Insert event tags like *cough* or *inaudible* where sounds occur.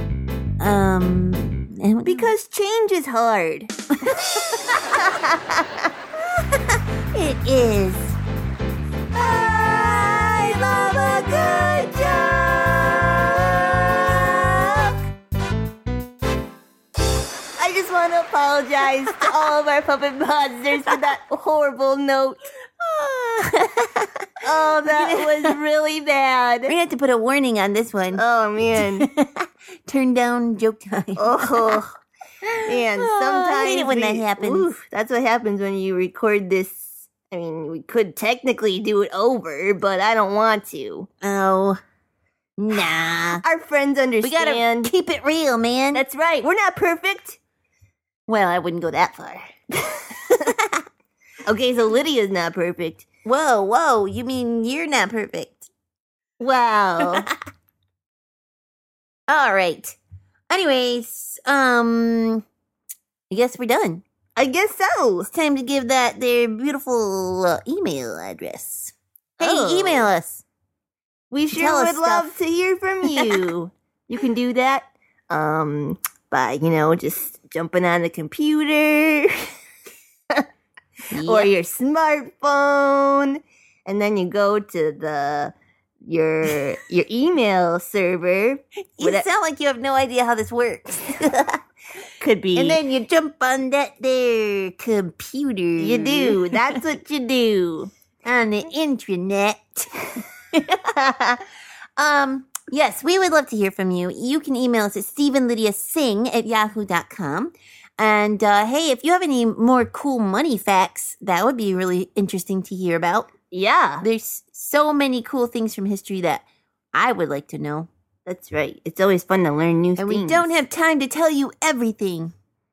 um, I don't- Because change is hard. it is. I love a good joke. I just want to apologize to all of our puppet monsters for that horrible note. Oh, that *laughs* was really *laughs* We're bad. gonna have to put a warning on this one. *laughs* Oh man. Turn down joke time. Oh man. Oh, I Sometimes hate it when that we- happens. oof, that's what happens when you record this. I mean, we could technically do it over, but I don't want to. Oh, nah. Our friends We gotta understand. keep it real, man. That's right. We're not perfect. well, I wouldn't go that far. Okay, so Lydia's not perfect. Whoa, whoa. You mean you're not perfect? *laughs* Wow. All right. Anyways, um, I guess we're done. I guess so. It's time to give that their beautiful uh, email address. Hey, Oh. email us. We Tell sure us would love stuff. to hear *laughs* from you. you can do that um by, you know, just jumping on the computer or Yep. your smartphone and then you go to the *laughs* your your email server you whate- sound like you have no idea how this *laughs* works. could be And then you jump on that there computer. you *laughs* do. That's what you do. on the intranet. *laughs* um, yes, we would love to hear from you. You can email us at StephenLydiaSing at yahoo.com. And uh, hey, if you have any more cool money facts, that would be really interesting to hear about. Yeah. There's so many cool things from history that I would like to know. That's right. It's always fun to learn new And things. we don't have time to tell you everything,